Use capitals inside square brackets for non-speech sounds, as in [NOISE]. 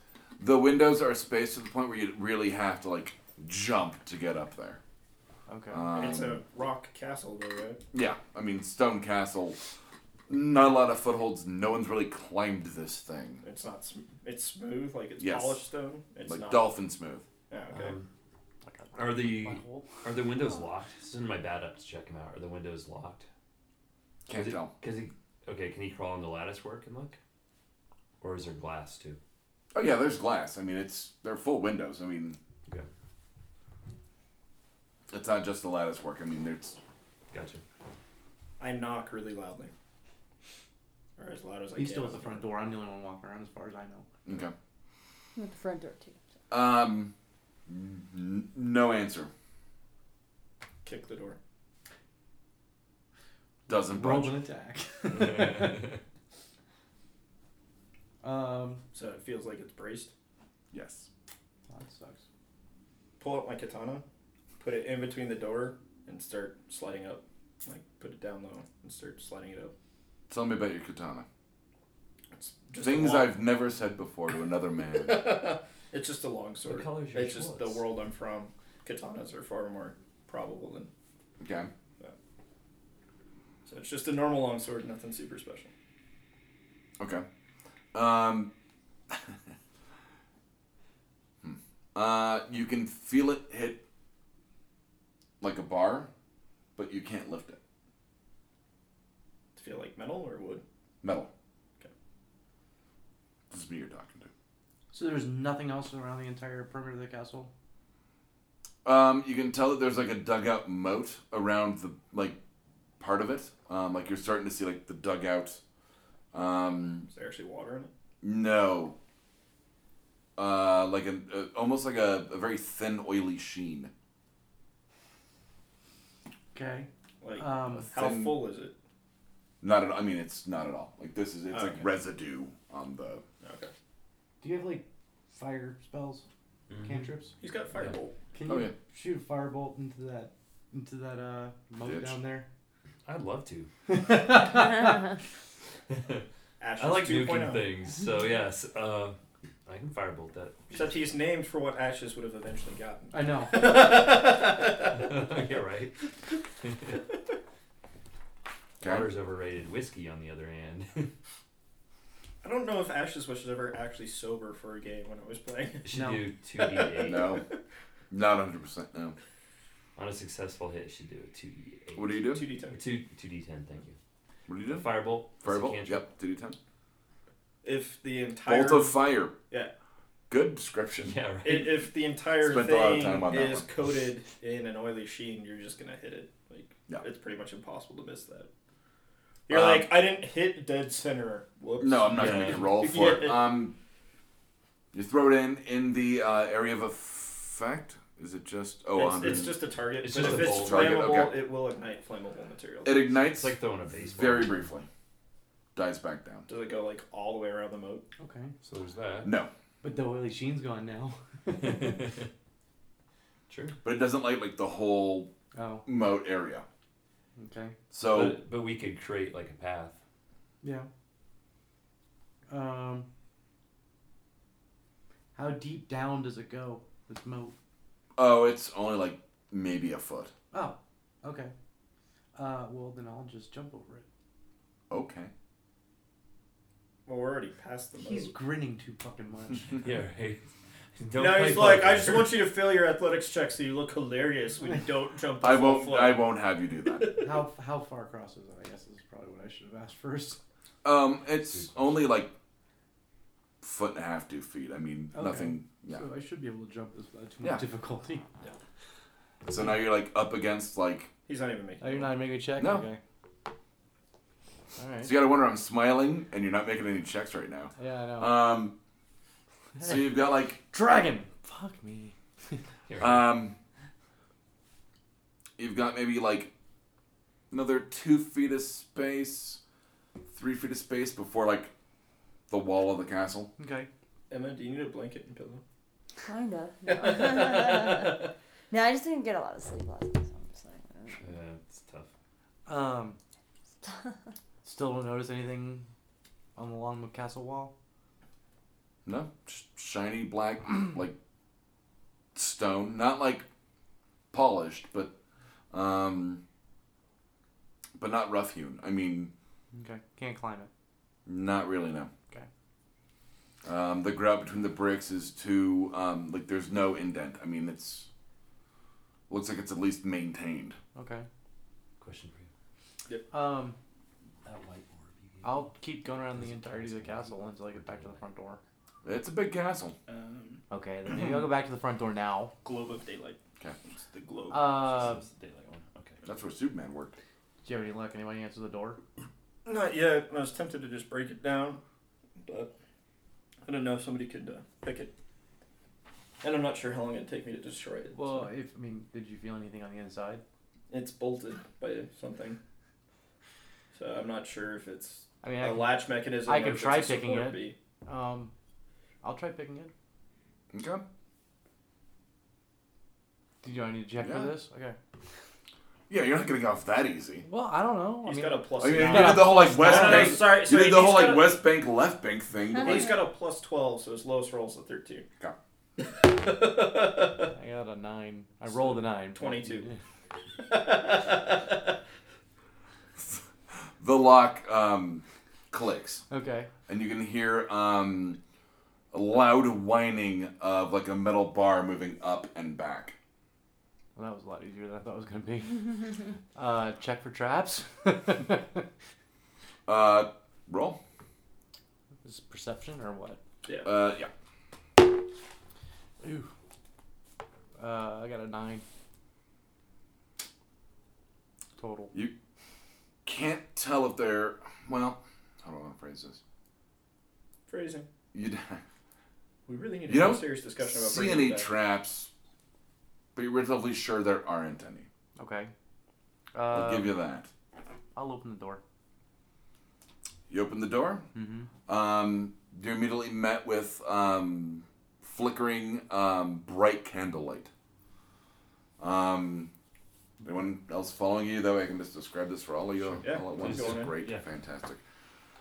the windows are spaced to the point where you really have to like jump to get up there. Okay. Um, it's a rock castle, though, right? Yeah, I mean stone castle. Not a lot of footholds. No one's really climbed this thing. It's not. Sm- it's smooth, like it's Yes. polished stone. It's like not. dolphin smooth. Yeah, okay. um, are the Butthole. are the windows locked? Send my bat up to check him out. Are the windows locked? Can't Is it- tell. Cause he, okay, can he crawl into lattice work and look, or is there glass too? Oh yeah, there's glass. I mean, it's they're full windows. I mean, Okay, it's not just the lattice work. I mean, there's gotcha. I knock really loudly, or as loud as I He's can. still at the front door. I'm the only one walking around, as far as I know. okay. I'm at the front door too. Um, n- no answer. Kick the door. Doesn't budge. Roll an attack. [LAUGHS] [LAUGHS] um, So it feels like it's braced. Yes. that sucks. Pull out my katana, put it in between the door, and start sliding up. Like put it down low and start sliding it up. Tell me about your katana. It's just a Things long- I've never said before to another man. It's just a long sword. color is your it's just the swords? world I'm from. Katanas are far more probable than. okay. So it's just a normal long sword, nothing super special. Okay. Um, [LAUGHS] hmm. uh, you can feel it hit like a bar, but you can't lift it. feel like metal or wood. Metal. Okay. This is me you're talking to. So there's nothing else around the entire perimeter of the castle. Um, you can tell that there's like a dugout moat around the like part of it. Um, like you're starting to see like the dugout. Um, Is there actually water in it? No. Uh, like an uh, almost like a, a very thin, oily sheen. Okay. Like, Uh, Um, how thin- full is it? Not at. I mean, it's not at all. Like this is. It's Okay. like residue on the. Okay. do you have like fire spells, Mm-hmm. cantrips? He's got firebolt. Can you Oh, yeah. shoot a firebolt into that into that uh moat Ditch. down there? I'd love [LAUGHS] to. Ashes I like 2.0. nuking things, so yes, uh, I can firebolt that. [LAUGHS] Except he's named for what Ashes would have eventually gotten. I [LAUGHS] know. yeah, right. Okay. Water's overrated. Whiskey, on the other hand, [LAUGHS] I don't know if Ashes was ever actually sober for a game when I was playing. should No. do two d eight No. [LAUGHS] Not hundred percent. No. on a successful hit. Should do a two d eight. What [LAUGHS] do you do? 2d10. Two two d ten. Thank you. What do you do? Firebolt. is a Firebolt. cantrip. Yep. Did you tell? If the entire Bolt of fire. yeah, Good description. [LAUGHS] Yeah, right. i- if the entire Spent a lot of thing time on that is one. coated in an oily sheen, you're just gonna hit it. Like Yeah. it's pretty much impossible to miss that. You're Um, like, I didn't hit dead center. Whoops. No, I'm not gonna Yeah. make a roll for it. Um, you throw it in in the uh, area of effect. Is it just oh it's, 100? it's just a target. It's but just if a it's bolt. Target, flammable, okay. it will ignite flammable material. it ignites It's like throwing a baseball. very briefly, dies back down. Does it go like all the way around the moat? Okay. So there's that. No, But the oily sheen's gone now. [LAUGHS] [LAUGHS] True. but it doesn't light like the whole Oh, moat area. okay. So But, but we could create like a path. Yeah. Um. How deep down does it go? This moat. oh, it's only like maybe a foot. Oh, okay. Uh, well then I'll just jump over it. Okay. Well, we're already past the moat. He's grinning too fucking much. Mm-hmm. Yeah, right. [LAUGHS] Don't now play he's like, I poker. just want you to fail your athletics check so you look hilarious [LAUGHS] when you don't jump. the I full won't. floor." I won't have you [LAUGHS] do that. how how far across is it? I guess is probably what I should have asked first. Um, it's only like foot and a half, two feet. I mean, Okay. nothing. Yeah. So I should be able to jump this without too Yeah. much difficulty. So now you're like up against like. He's not even making. Oh, you're not making a check. No. Okay. All right. So you gotta wonder. I'm smiling, and you're not making any checks right now. Yeah, I know. Um, so you've got like Uh, Dragon. Fuck me. Here. Um, you've got maybe like another two feet of space, three feet of space before like the wall of the castle. Okay. Emma, do you need a blanket and pillow? Kinda. [LAUGHS] No. [LAUGHS] no, I just didn't get a lot of sleep last night. So I'm just Uh, like, Yeah, it's tough. [LAUGHS] Um. still don't notice anything on the long castle wall. No, just shiny black [CLEARS THROAT] like stone, not like polished, but um, but not rough hewn. I mean, Okay. Can't climb it. not really. No. Okay. Um, the grout between the bricks is too um, like there's no indent. I mean, it's looks like it's at least maintained. Okay. Question for you. Um. That white orb you gave I'll keep going around the entirety of the castle until I get back to the front door. It's a big castle. Um, Okay. [CLEARS THROAT] Then maybe I'll go back to the front door now. globe of daylight. 'Kay. It's the globe. Uh. It's the daylight one. Okay. That's where Superman worked. Do you have any luck? Anybody answer the door? Not yet. I was tempted to just break it down, but I don't know if somebody could uh, pick it. And I'm not sure how long it'd take me to destroy it. Well, if I mean, did you feel anything on the inside? it's bolted by something, so I'm not sure if it's I mean, a I, latch mechanism. I or could if it's try a picking support it. Bee. um, I'll try picking it. Okay. Did you I need to check Yeah. for this? Okay. Yeah, you're not gonna get off that easy. Well, I don't know. I He's mean, got a plus I mean, you nine. got did the whole like West No, no, no, Bank. uh, sorry, you sorry, did the whole he's like got a- West Bank, Left Bank thing. but, He's like, got a plus twelve, so his lowest roll is a thirteen. God. I got a nine. I rolled a nine. 22. the lock um, clicks, [LAUGHS] Okay. and you can hear um, a loud whining of like a metal bar moving up and back. Well, that was a lot easier than I thought it was gonna be. uh, check for traps. [LAUGHS] Uh, roll. Is it perception or what? Uh, yeah. Ooh. Uh, I got a nine. Total. Can't tell if they're well. How do I want to phrase this? Phrasing. You'd We really need You to have don't a serious discussion about [LAUGHS] see phrasing any today. traps, but you're relatively sure there aren't any. Okay. I'll Uh, give you that. I'll open the door. You open the door. Mm-hmm. Um, you're immediately met with um, flickering, um, bright candlelight. Um, anyone else following you? That way I can just describe this for all of you Yeah, all at keep once. This is going in. great. Yeah. Fantastic.